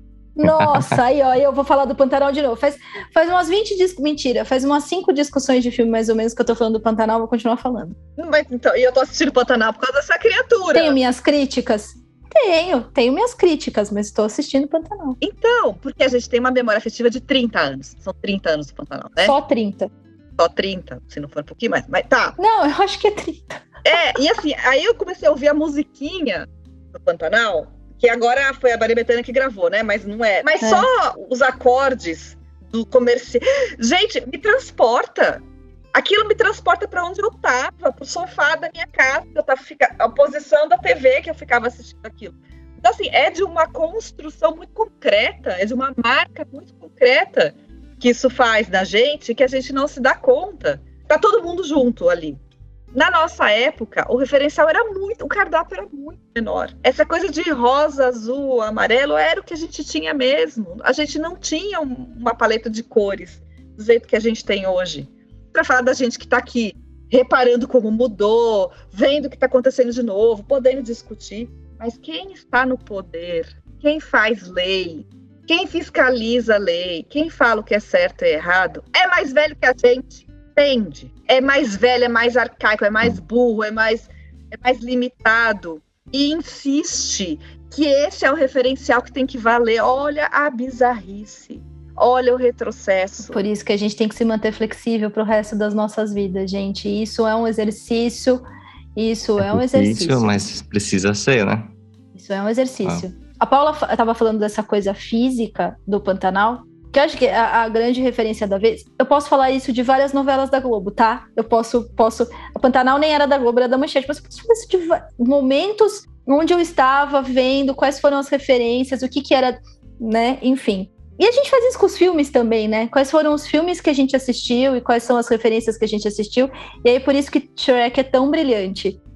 Nossa, aí ó, eu vou falar do Pantanal de novo. Faz, faz umas 20 discussões. Mentira, faz umas 5 discussões de filme mais ou menos que eu tô falando do Pantanal, vou continuar falando. Mas, então, e eu tô assistindo Pantanal por causa dessa criatura. Tenho minhas críticas? Tenho, tenho minhas críticas, mas estou assistindo Pantanal. Então, porque a gente tem uma memória afetiva de 30 anos. São 30 anos do Pantanal, né? Só, Só 30. 30, se não for um pouquinho mais. Mas tá. Não, eu acho que é 30. É, e assim, aí eu comecei a ouvir a musiquinha do Pantanal, que agora foi a Maria Bethânia que gravou, né? Mas não é. Mas É. só os acordes do comercial. Gente, me transporta. Aquilo me transporta para onde eu tava, pro sofá da minha casa, eu tava fica... a posição da TV que eu ficava assistindo aquilo. Então, assim, é de uma construção muito concreta, é de uma marca muito concreta que isso faz na gente, que a gente não se dá conta. Tá todo mundo junto ali. Na nossa época, o referencial era muito, o cardápio era muito menor. Essa coisa de rosa, azul, amarelo era o que a gente tinha mesmo. A gente não tinha um- uma paleta de cores do jeito que a gente tem hoje. Para falar da gente que está aqui reparando como mudou, vendo o que está acontecendo de novo, podendo discutir. Mas quem está no poder, quem faz lei, quem fiscaliza a lei, quem fala o que é certo e errado, é mais velho que a gente entende. É mais velho, é mais arcaico, é mais burro, é mais, é mais limitado. E insiste que esse é o referencial que tem que valer. Olha a bizarrice. Olha o retrocesso. Por isso que a gente tem que se manter flexível pro resto das nossas vidas, gente. Isso é um exercício. Isso é, um difícil, exercício. mas precisa ser, né? Isso é um exercício. A Paula estava falando dessa coisa física do Pantanal. que eu acho que a, a, grande referência da vez. Eu posso falar isso de várias novelas da Globo, tá? Eu posso. posso a Pantanal nem era da Globo, era da Manchete, mas eu posso falar isso de momentos onde eu estava vendo, quais foram as referências, o que, que era, né? Enfim. E a gente faz isso com os filmes também, né? Quais foram os filmes que a gente assistiu e quais são as referências que a gente assistiu. E aí, por isso que Shrek é tão brilhante.